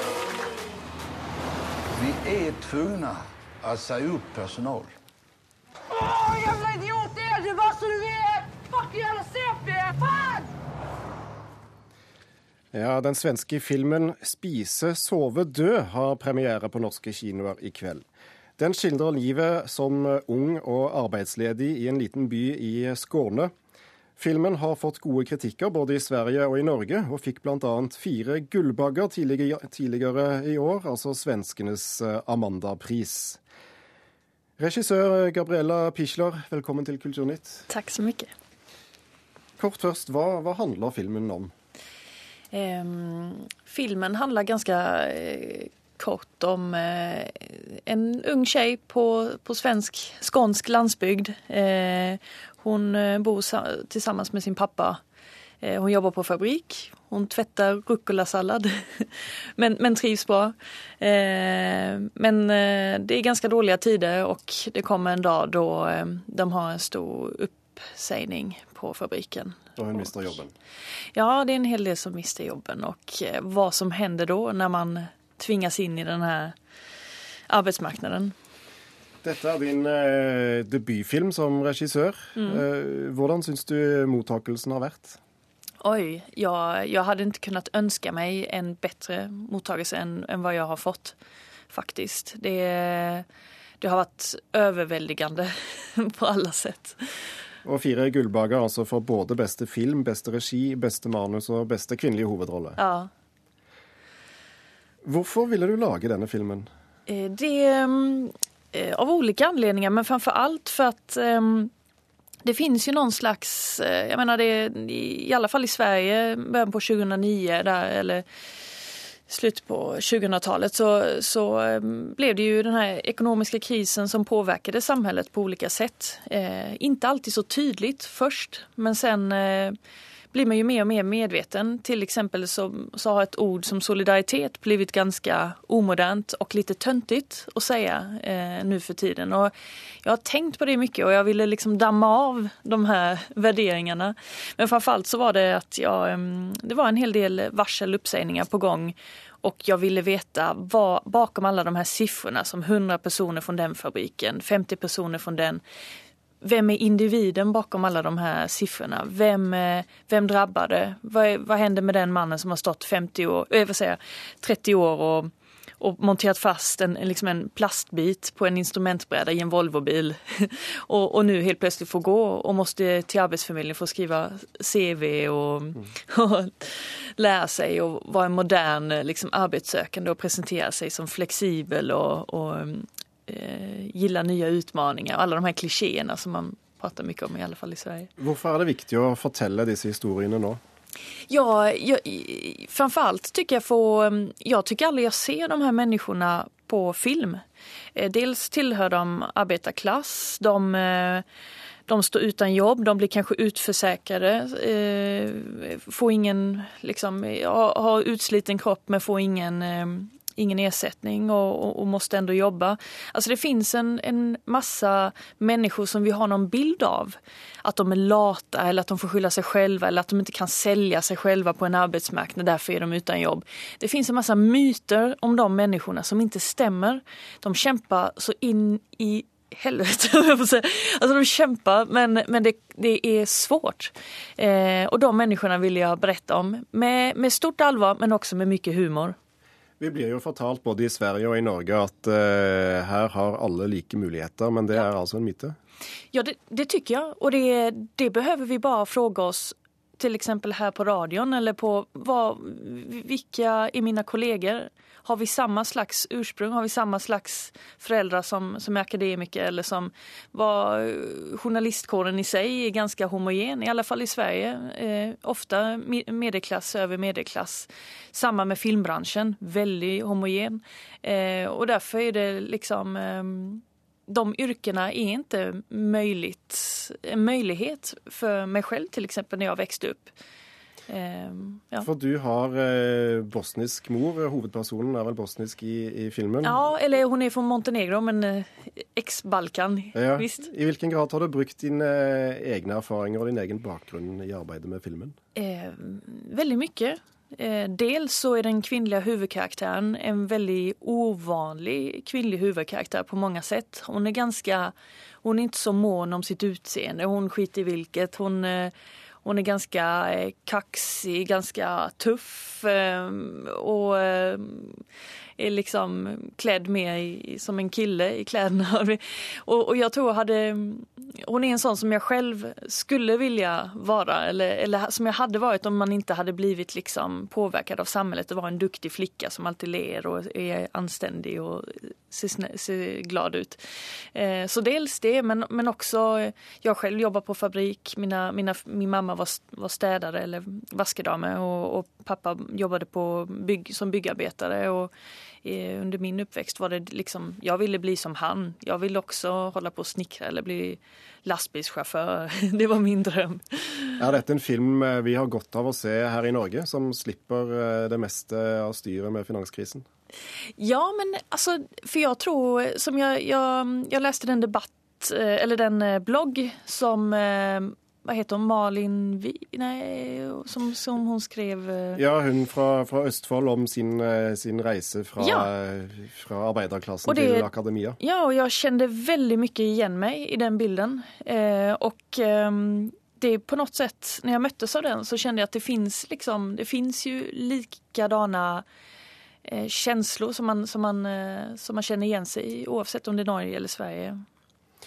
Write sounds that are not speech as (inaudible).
Vi är tvungna att säga upp personal. Åh, jävla idiot! Det är du vad som du är! Fuck jävla CP! Fan! Ja, Den svenske filmen 'Spise, sove, dø' har premiere på norske kinoer i kveld. Den skildrer livet som ung og arbeidsledig i en liten by i Skåne. Filmen har fått gode kritikker både i Sverige og i Norge, og fikk bl.a. fire Gullbagger tidligere, tidligere i år, altså svenskenes eh, Amanda-pris. Regissør Gabriella Pichler, velkommen til Kulturnytt. Tack så mycket. Kort først, hva, hva handler filmen om? Ehm, filmen handlar ganska eh, kort om eh, en ung tjej på, på svensk, skånsk landsbygd. Eh, hon eh, bor sa tillsammans med sin pappa. Eh, hon jobbar på fabrik. Hon tvättar rucola-sallad. (laughs) men, men trivs bra. Eh, men det är ganska dåliga tider och det kommer en dag då de har en stor uppsägning på fabriken. Och hon mister jobben? Ja, det är en hel del som mister jobben och vad som händer då när man tvingas in i den här arbetsmarknaden. Detta är din eh, debutfilm som regissör. Mm. Eh, hvordan syns du mottagelsen har varit? Oj, jag, jag hade inte kunnat önska mig en bättre mottagelse än, än vad jag har fått. Faktiskt. Det, det har varit överväldigande (laughs) på alla sätt. Och fyra Gullbagger alltså för både bästa film, bästa regi, bästa manus och bästa kvinnliga huvudroll. Ja. Varför ville du laga denna filmen? Eh, det mm, eh, av olika anledningar men framför allt för att eh, det finns ju någon slags, eh, jag menar det i alla fall i Sverige, början på 2009 där, eller slutet på 2000-talet så, så ehm, blev det ju den här ekonomiska krisen som påverkade samhället på olika sätt. Eh, inte alltid så tydligt först men sen eh, blir man ju mer och mer medveten. Till exempel så, så har ett ord som solidaritet blivit ganska omodernt och lite töntigt att säga eh, nu för tiden. Och jag har tänkt på det mycket och jag ville liksom damma av de här värderingarna. Men framförallt så var det att jag, ehm, det var en hel del varsel uppsägningar på gång och jag ville veta vad bakom alla de här siffrorna som 100 personer från den fabriken, 50 personer från den vem är individen bakom alla de här siffrorna? Vem, eh, vem drabbar det? Vad, vad händer med den mannen som har stått 50 år, äh, vad säger, 30 år och, och monterat fast en, liksom en plastbit på en instrumentbräda i en Volvobil (laughs) och, och nu helt plötsligt får gå och måste till Arbetsförmedlingen för att skriva CV och, mm. (laughs) och lära sig och vara en modern liksom, arbetssökande och presentera sig som flexibel och, och eh, gillar nya utmaningar och alla de här klichéerna som man pratar mycket om i alla fall i Sverige. Varför är det viktigt att berätta dessa historierna då? Ja, jag, framförallt tycker jag få, jag tycker aldrig jag ser de här människorna på film. Eh, dels tillhör de arbetarklass, de, eh, de står utan jobb, de blir kanske utförsäkrade, eh, får ingen, liksom, har utsliten kropp men får ingen ingen ersättning och, och, och, måste ändå jobba. Alltså det finns en, en massa människor som vi har någon bild av. Att de är lata eller att de får skylla sig själva eller att de inte kan sälja sig själva på en arbetsmarknad, därför är de utan jobb. Det finns en massa myter om de människorna som inte stämmer. De kämpar så in i helvete, (laughs) Alltså de kämpar men, men det, det är svårt. Eh, och de människorna vill jag berätta om med, med stort allvar men också med mycket humor. Vi blir ju fortalt både i Sverige och i Norge att uh, här har alla lika möjligheter, men det ja. är alltså en myte? Ja, det, det, tycker jag. Och det, det behöver vi bara fråga oss till exempel här på radion eller på vad, vilka är mina kollegor? Har vi samma slags ursprung? Har vi samma slags föräldrar som, som är akademiker eller som var eh, journalistkåren i sig är ganska homogen, i alla fall i Sverige. Eh, ofta medelklass över medelklass. Samma med filmbranschen, väldigt homogen. Eh, och därför är det liksom eh, de yrkena är inte möjligt, en möjlighet för mig själv till exempel när jag växte upp. Ehm, ja. For du har eh, bosnisk mor. Hovedpersonen er vel bosnisk i, i filmen? ja, eller hon är från Montenegro, men eh, ex-Balkan. Ja. Visst. I hvilken grad har du brukt dine eh, egne erfaringer og din egen bakgrunn i arbeidet med filmen? Eh, väldigt mycket. Eh, dels så är den kvinnliga huvudkaraktären en väldigt ovanlig kvinnlig huvudkaraktär på många sätt. Hon är ganska, hon är inte så mån om sitt utseende, hon skiter i vilket. Hon, eh, hon är ganska eh, kaxig, ganska tuff ehm, och ehm, är liksom klädd mer som en kille i kläderna. (laughs) Och, och jag tror hade, hon är en sån som jag själv skulle vilja vara eller, eller som jag hade varit om man inte hade blivit liksom påverkad av samhället och var en duktig flicka som alltid ler och är anständig och ser, snä, ser glad ut. Eh, så dels det men, men också eh, jag själv jobbar på fabrik, mina, mina, min mamma var, var städare eller vaskedame och, och pappa jobbade på bygg, som byggarbetare. Och, eh, under min uppväxt var det liksom, jag ville bli som han. Jag ville också hålla på och snickra eller bli lastbilschaufför. (laughs) Det var min dröm. Er dette en film eh, vi har godt av å se her i Norge, som slipper eh, det meste av styret med finanskrisen? Ja, men alltså, för jag tror, som jag, jag, jag läste den debatt, eh, eller den blogg som vad heter hon, Malin Vi... Nej, som, som hon skrev eh, Ja, hun fra, fra Østfold om sin, eh, sin reise fra, Ja. fra arbeiderklassen Og det- til akademia. Ja, och jag kände väldigt mycket igen mig i den bilden. Eh, och ehm, det på något sätt, när jag möttes av den så kände jag att det finns liksom, det finns ju likadana eh, känslor som man, som, man, eh, som man känner igen sig i oavsett om det är Norge eller Sverige.